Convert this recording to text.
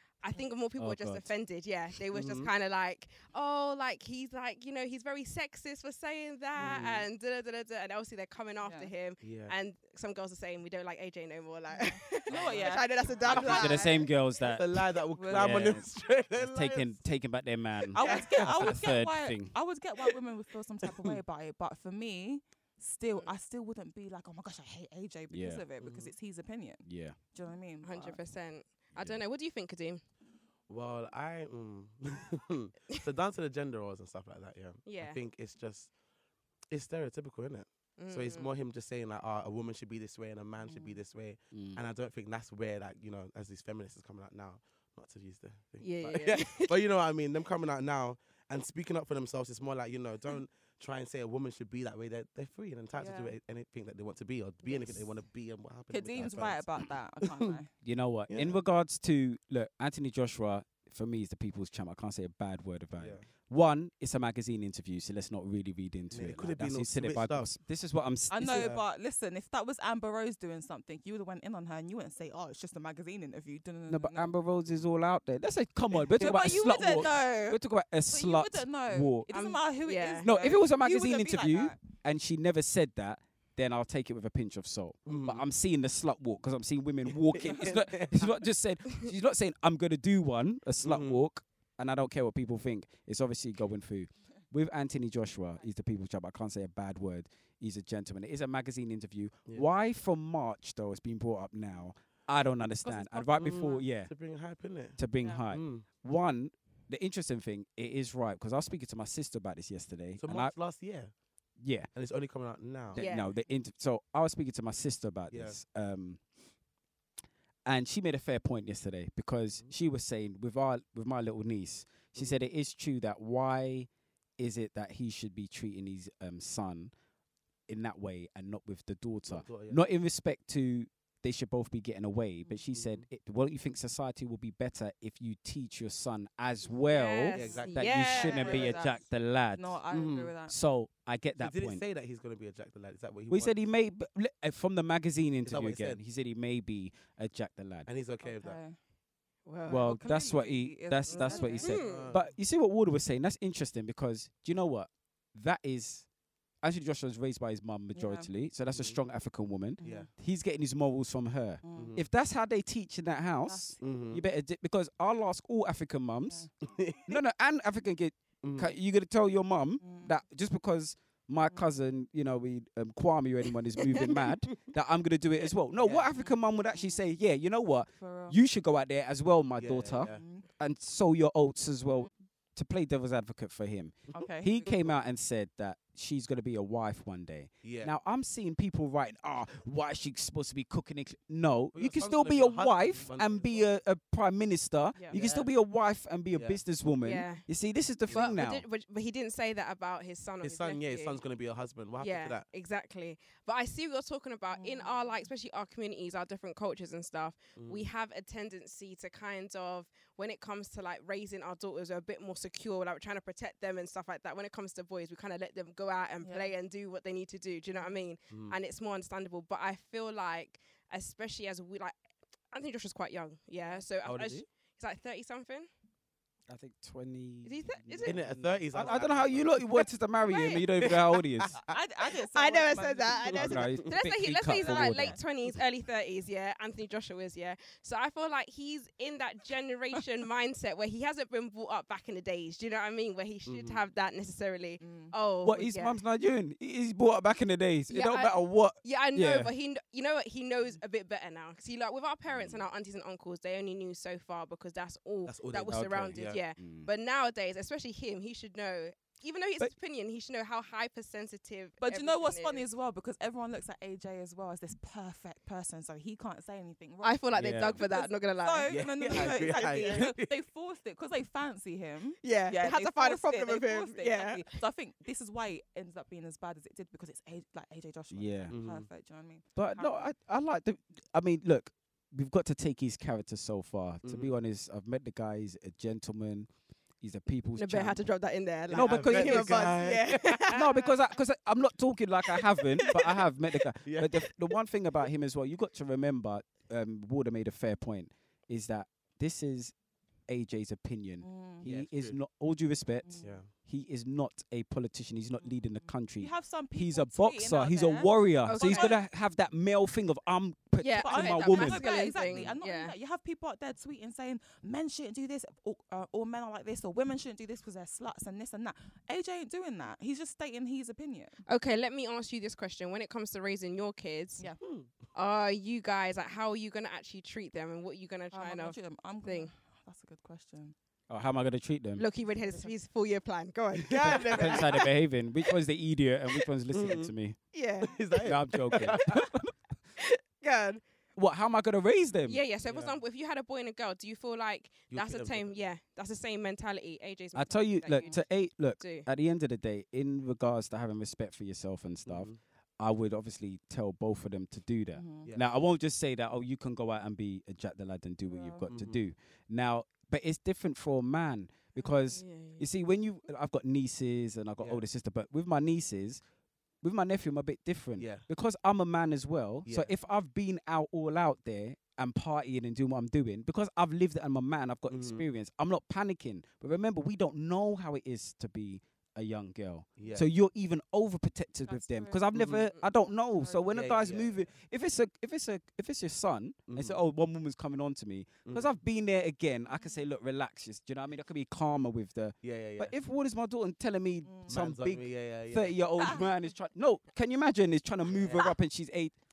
I think more people Oh, were just God. offended. Yeah, they was Mhm. just kind of like, oh, like he's like, you know, he's very sexist for saying that, Mm. and da da da da. And obviously they're coming after Yeah. him. Yeah. And some girls are saying we don't like AJ no more. Like, You know what, Which yeah. I know that's a damn They're lie. They're the same girls It's a that lie that will Well, climb on yeah. him straight. have taken taken back their man. I would get, I After the would get third why, thing. I would get why women would feel some type of way about it, but for me, still, I still wouldn't be like, oh my gosh, I hate AJ because Yeah. of it because Mhm. it's his opinion. yeah. Do you know what I mean? But- Mm-hmm. Hundred percent. I Yeah. don't know. What do you think, Kadeem? Well, I mm. so down to the gender roles and stuff like that. Yeah, Yeah. I think it's just it's stereotypical, isn't it? So it's Mm. more him just saying like, oh, a woman should be this way and a man should be Mm. this way. Mm. And I don't think that's where like you know, as these feminists is coming out now, not to use the thing. Yeah, but, yeah, yeah. but you know what I mean. Them coming out now and speaking up for themselves. It's more like you know, don't try and say a woman should be that way. They're they're free and entitled to Yeah. do a- anything that they want to be or be anything they Yes. want to be and what happens. Kadeen's right about that. I can't lie. You know what? In Yeah. regards to look, Anthony Joshua for me is the people's champ. I can't say a bad word about Yeah. it. One, it's a magazine interview, so let's not really read into Man, it. it could like, have been that's all who said it switched by up. s- This is what I'm. s- I this know, Yeah. but listen, if that was Amber Rose doing something, you would have went in on her and you wouldn't say, "Oh, it's just a magazine interview." No, no, No, but Amber Rose is all out there. Let's say, come on, we're talking Yeah, about a but you slut wouldn't walk. know. We're talking about a But slut you wouldn't know. walk. It doesn't Um, matter who yeah. it is. No, though. if it was a You wouldn't magazine be interview, Like that. And she never said that. Then I'll take it with a pinch of salt. Mm. But I'm seeing the slut walk because I'm seeing women walking. It's not. It's not just said. She's not saying I'm gonna do one a slut Mhm. walk, and I don't care what people think. It's obviously going through. With Anthony Joshua, he's the people's champ. I can't say a bad word. He's a gentleman. It is a magazine interview. Yeah. Why from March though? It's been brought up now. I don't understand. And right before, yeah, Mm. to bring hype Mm. in it. to bring Yeah. hype. Mm-hmm. One, the interesting thing, it is right because I was speaking to my sister about this yesterday. So and I, March last year, yeah, and it's only coming out now. the- Yeah. no the inter- so i was speaking to my sister about Yeah. this um and she made a fair point yesterday because Mm-hmm. she was saying with our with my little niece she Mhm. said it is true that why is it that he should be treating his um son in that way and not with the daughter Not thought, yeah. not in respect to they should both be getting away but she said Mhm. it, don't you think society will be better if you teach your son as well Yes, exactly. that yes. uh, you shouldn't be a Yeah. jack the lad No, I Mhm. agree with that. so i get So that did point it say that he's going to be a Jack the Lad? Is that what he? we wants? said he may b- li- uh, from the magazine that interview what he again. said? He said he may be a Jack the Lad. and he's okay, with that. Well, well, Well, that's what clearly he he is that's a that's what he Jack the said. Lad. Mm. Uh, But you see what Warder was saying. That's interesting because do you know what? That is Anthony Joshua was raised by his mum Yeah. majority, so that's a Mhm. strong African woman. yeah. He's getting his morals from her. Mm. Mhm. If that's how they teach in that house, Mhm. you better di- because I'll ask all African mums. no, no, and African kid, Mhm. ca- you gonna tell your mum Hmm. Mm. that just because my Mm. cousin, you know, we um, Kwame or anyone is moving mad, that I'm gonna do it as well. No, what Yeah. African mum would actually say, yeah, you know what, For real. you should go out there as well, my Yeah, daughter, yeah. Mm. and sow your oats as well. To play devil's advocate for him, Okay. he came out and said that she's gonna be a wife one day. Yeah. Now I'm seeing people writing, "Ah, why is she supposed to be cooking?" It? No, But you your can son's still gonna be be a a husband wife one day and as be a, well. a prime minister. Yeah. You can still Yeah. be a wife and be a Yeah. businesswoman. yeah. You see, this is the But, thing now. Did, but, but he didn't say that about his son. Or his son, yeah, his nephew. son's going to be a husband. What happened yeah, to that? exactly. But I see what you're talking about in our like, especially our communities, our different cultures and stuff. We have a tendency to kind of, when it comes to like raising our daughters, we're a bit more secure, like we're trying to protect them and stuff like that. When it comes to boys, we kind of let them go out and Yeah. play and do what they need to do. Do you know what I mean? Mm. And it's more understandable. But I feel like, especially as we like, Anthony Joshua's quite young, yeah. So How old as, is he? he's like thirty something. I think 20. Is he th- is In the thirties. I, I don't know how you lot wanted to marry him and you don't even know how old he is. I, d- I didn't. I what never the said man that, I did. never Oh, said no, that. he's So let's big- say he, big let's cut say he's for like Warder. late twenties, early thirties. Yeah, Anthony Joshua is yeah. So I feel like he's in that generation mindset where he hasn't been brought up back in the days. Do you know what I mean? Where he should Mhm. have that necessarily. Mm. Oh, What, his yeah. mum's Nigerian? He- He's brought up back in the days. Yeah, it don't I- matter what. Yeah, I know, Yeah. but he, kn- you know, what he knows Mm. a bit better now. See, like with our parents and our aunties and uncles, they only knew so far because that's all That's all they that was knew. Okay, surrounded. yeah. yeah, Mm. but nowadays, especially him, he should know. Even though it's But- his opinion, he should know how hypersensitive. But do you know what's everything funny is. as well? Because everyone looks at AJ as well as this perfect person, so he can't say anything wrong. I feel like Yeah. they dug for that. Because- I'm not gonna so, lie. Yeah, no, no, no, I no, agree, I exactly. agree. they forced it because they fancy him. yeah, they had to find a forced problem they with him. forced it, yeah. exactly. So I think this is why it ends up being as bad as it did because it's a- like AJ Joshua. Yeah. Perfect. Do you know Mhm. what I mean? But no, I, I like the. I mean, look, we've got to take his character so far. To be Mhm. honest, I've met the guy. He's a gentleman. He's a people's No, but I had champ. to drop that in there. Like, No, because give it him a is- buzz. guy. Yeah. no, because I, cause I, I'm not talking like I haven't, but I have met the guy. Yeah. But the, the one thing about him as well, you got to remember, um, Warder made a fair point, is that this is AJ's Mm-hmm. opinion. Mm. He Yeah, it's is true. not, all due respect, Mm. Yeah. he is not a politician. He's not leading the country. You have some people. He's a tweeting boxer. out He's there. a warrior. Okay. So he's But- gonna have that male thing of I'm Yeah, protecting I my hate that woman. mask. Yeah, Masculine exactly. thing, And not only yeah. that, you have people out there tweeting saying men shouldn't do this, or, uh, all men are like this, or women shouldn't do this because they're sluts and this and that. AJ ain't doing that. He's just stating his opinion. Okay, let me ask you this question. When it comes to raising your kids, Yeah. Hmm. are you guys like how are you gonna actually treat them and what are you gonna How am try I and gonna of treat them? I'm thing? Gonna, that's a good question. Oh, how am I going to treat them? Look, he read his, his full year plan. Go on. Depends how they're behaving. Which one's the idiot and which one's listening Mhm. to me? yeah. Is that it? No, I'm joking. Go Um, on. what? How am I going to raise them? Yeah, yeah. So, for Yeah. example, if you had a boy and a girl, do you feel like You'll that's treat the them same? different. Yeah, that's the same mentality. AJ's. I tell you, that look you to eight. Look, do. at the end of the day, in regards to having respect for yourself and stuff, Mhm. I would obviously tell both of them to do that. Mm. Mhm. Yeah. Now, I won't just say that, oh, you can go out and be a Jack the Lad and do what Yeah. you've got Mhm. to do. Now, but it's different for a Oh, man because Yeah, yeah. you see, when you, I've got nieces and I've got Yeah. older sister, but with my nieces, with my nephew, I'm a bit different. Yeah. Because I'm a man as well. So Yeah. if I've been out all out there and partying and doing what I'm doing, because I've lived it and I'm a man, I've got Mhm. experience, I'm not panicking. But remember, we don't know how it is to be a young girl. Yeah. So you're even overprotective That's with them true. because I've Mhm. never, I don't know. Very So when Yeah, a guy's yeah, moving, if it's a, if it's a, if it's your son, and say, Mhm. oh, one woman's coming on to me because Mhm. I've been there again. I can say, look, relax. Just, do you know what I mean? I can be calmer with the. yeah, yeah, yeah. But if what is my daughter and telling me Mm. some Man's on me, big yeah, yeah, yeah. thirty-year-old man is trying, no, can you imagine? Is trying to move her up and she's eight.